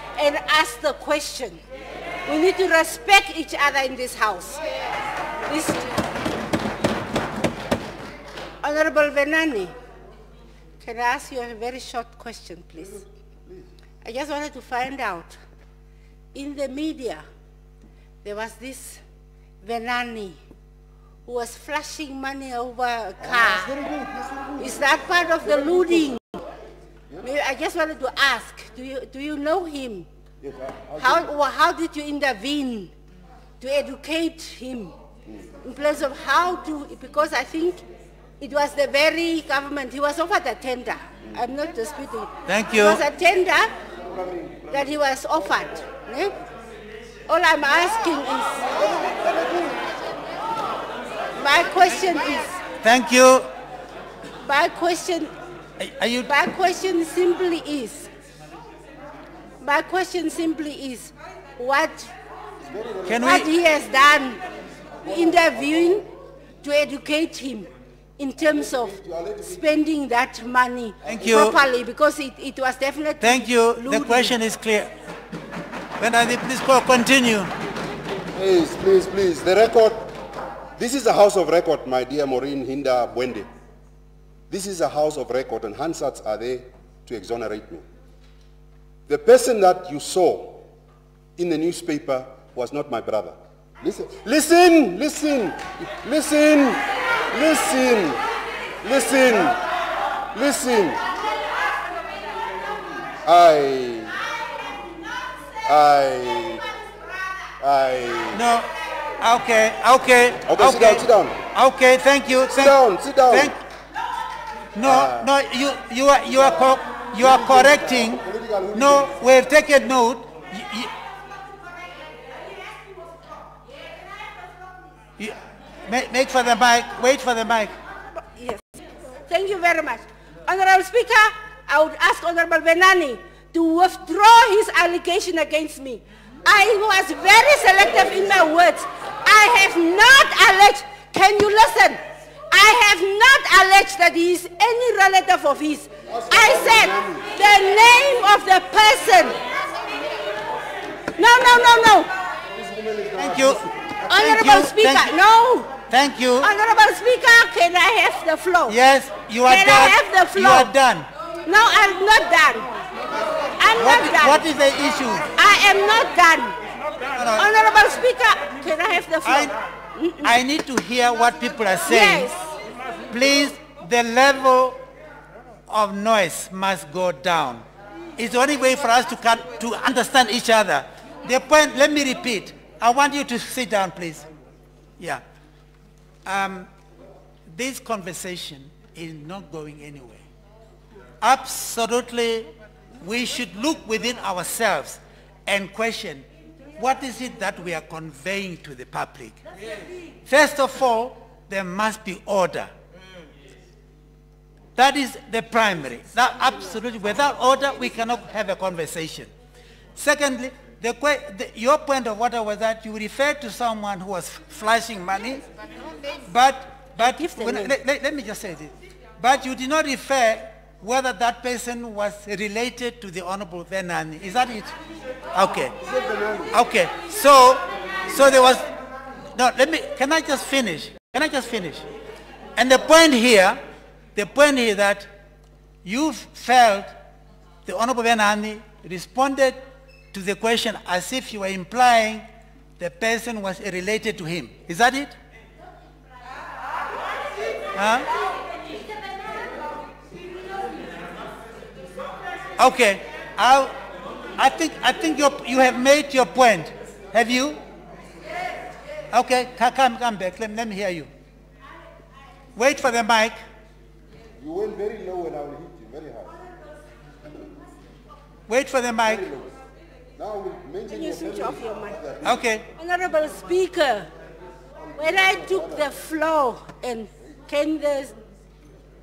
and ask the question. We need to respect each other in this house. This, Honorable Venaani, can I ask you a very short question, please? I just wanted to find out, in the media, there was this Venaani who was flashing money over a car. Is that part of the looting? Maybe I just wanted to ask, do you, do you know him? Yes, How, or how did you intervene to educate him in place of how to, because I think it was the very government, he was offered a tender. I'm not disputing. Thank It you. was a tender that he was offered. eh? All I'm asking is, my question is, Thank you. my question Are- Are you, My question simply is, my question simply is, what, can what we, he has done, interviewing to educate him in terms of spending that money Thank you. properly, because it, it was definitely thank you. The question is clear. When Venaani, please co- continue. Please, please, please, the record, this is a house of record, my dear Maureen Hinda-Mbuende. This is a house of record and Hansards are there to exonerate me. The person that you saw in the newspaper was not my brother. Listen, listen, listen, listen, listen, listen, listen. I, I, I, No, okay, okay. Okay, sit down, sit down. Okay, thank you. Sit down, sit down. thank- No, uh. no, you, you are, you are, you are correcting. No, we've taken note. You- Make, make for the mic, wait for the mic. Yes. Thank you very much. Honorable Speaker, I would ask Honorable Venaani to withdraw his allegation against me. I was very selective in my words. I have not alleged, can you listen? I have not alleged that he is any relative of his. I said the name of the person. No, no, no, no. Thank you. Honorable Speaker, no. Thank you. Honorable Speaker, can I have the floor? Yes, you are Can done. I have the You are done. No, I'm not done. I'm What not is, done. what is the issue? I am not done. no. Honorable Speaker, can I have the floor? I, I need to hear what people are saying. Yes. Please, the level of noise must go down. It's the only way for us to, come, to understand each other. The point, let me repeat. I want you to sit down, please. Yeah. Um, this conversation is not going anywhere. Absolutely, we should look within ourselves and question, what is it that we are conveying to the public? First of all, there must be order. That is the primary. That absolutely, without order, we cannot have a conversation. Secondly, the, the, your point of order was that you referred to someone who was flashing money, but, but Give the when- let, let- let me just say this. But you did not refer whether that person was related to the Honorable Venaani. Is that it? Okay. Okay. So, so there was, no, let me, can I just finish? Can I just finish? And the point here, the point here that you felt the Honorable Venaani responded to the question as if you were implying the person was related to him. Is that it? Huh? Okay. I'll, I think, I think you you have made your point. Have you? Okay, come, come back. Let, let me hear you. Wait for the mic. You went very low and I will hit you very hard. Wait for the mic. Now we mention Can you switch family. off your mic? Okay. Honorable Speaker, when I took the floor and can the,